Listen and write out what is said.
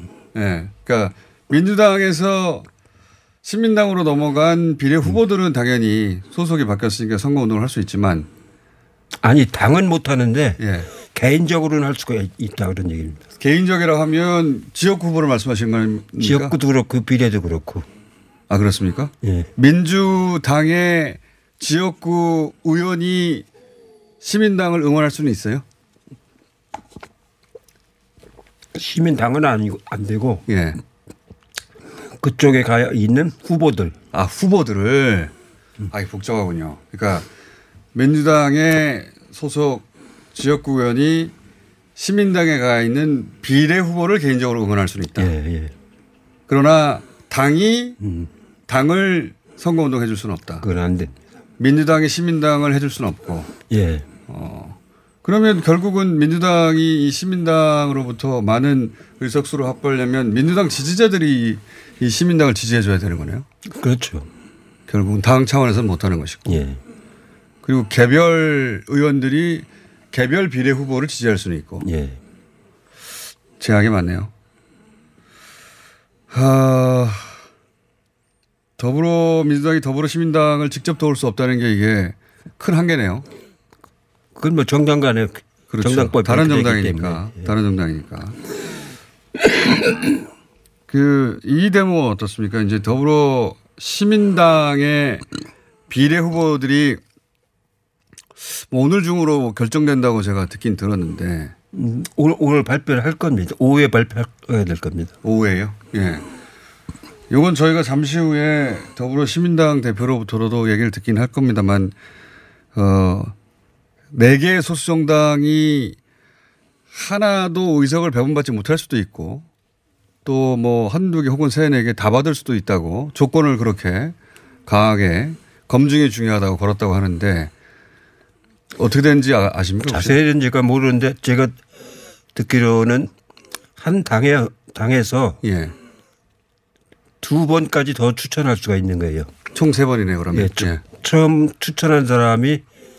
예. 그러니까 민주당에서 신민당으로 넘어간 비례 후보들은 당연히 소속이 바뀌었으니까 선거운동을 할 수 있지만 아니 당은 못 하는데 예. 개인적으로는 할 수가 있다 그런 얘기입니다. 개인적이라고 하면 지역구 후보를 말씀하시는 겁니까? 지역구도 그렇고 비례도 그렇고. 아 그렇습니까? 예. 민주당의 지역구 의원이 시민당을 응원할 수는 있어요? 시민당은 아니고 안 되고 예. 그쪽에 가 있는 후보들. 아 후보들을 아 이게 복잡하군요. 그러니까 민주당의 소속 지역구 의원이 시민당에 가 있는 비례 후보를 개인적으로 응원할 수는 있다. 예, 예. 그러나 당이 음, 당을 선거운동 해줄 수는 없다. 그건 안 돼. 민주당이 시민당을 해줄 수는 없고. 예. 그러면 결국은 민주당이 이 시민당으로부터 많은 의석수를 확보하려면 민주당 지지자들이 이 시민당을 지지해줘야 되는 거네요. 그렇죠. 결국은 당 차원에서는 못하는 것이고. 예. 그리고 개별 의원들이 개별 비례 후보를 지지할 수는 있고. 예. 제약이 많네요. 하, 더불어민주당이 더불어시민당을 직접 도울 수 없다는 게 이게 큰 한계네요. 그건 뭐 정당 간에 그렇죠. 정당법 다른 정당이니까. 예. 다른 정당이니까. 그 이 대목 어떻습니까? 이제 더불어 시민당의 비례 후보들이 뭐 오늘 중으로 결정된다고 제가 듣긴 들었는데 음, 오늘, 오늘 발표를 할 겁니다. 오후에 발표해야 될 겁니다. 오후에요. 예. 요건 저희가 잠시 후에 더불어 시민당 대표로부터도 얘기를 듣긴 할 겁니다만 어, 네 개의 소수 정당이 하나도 의석을 배분받지 못할 수도 있고 또 뭐 한두 개 혹은 세네 개 다 받을 수도 있다고 조건을 그렇게 강하게 검증이 중요하다고 걸었다고 하는데 어떻게 되는지 아- 아십니까? 혹시? 자세히는 제가 모르는데 제가 듣기로는 한 당에 당에서 예. 두 번까지 더 추천할 수가 있는 거예요. 총 세 번이네 그러면. 예, 처- 처음 추천한 사람이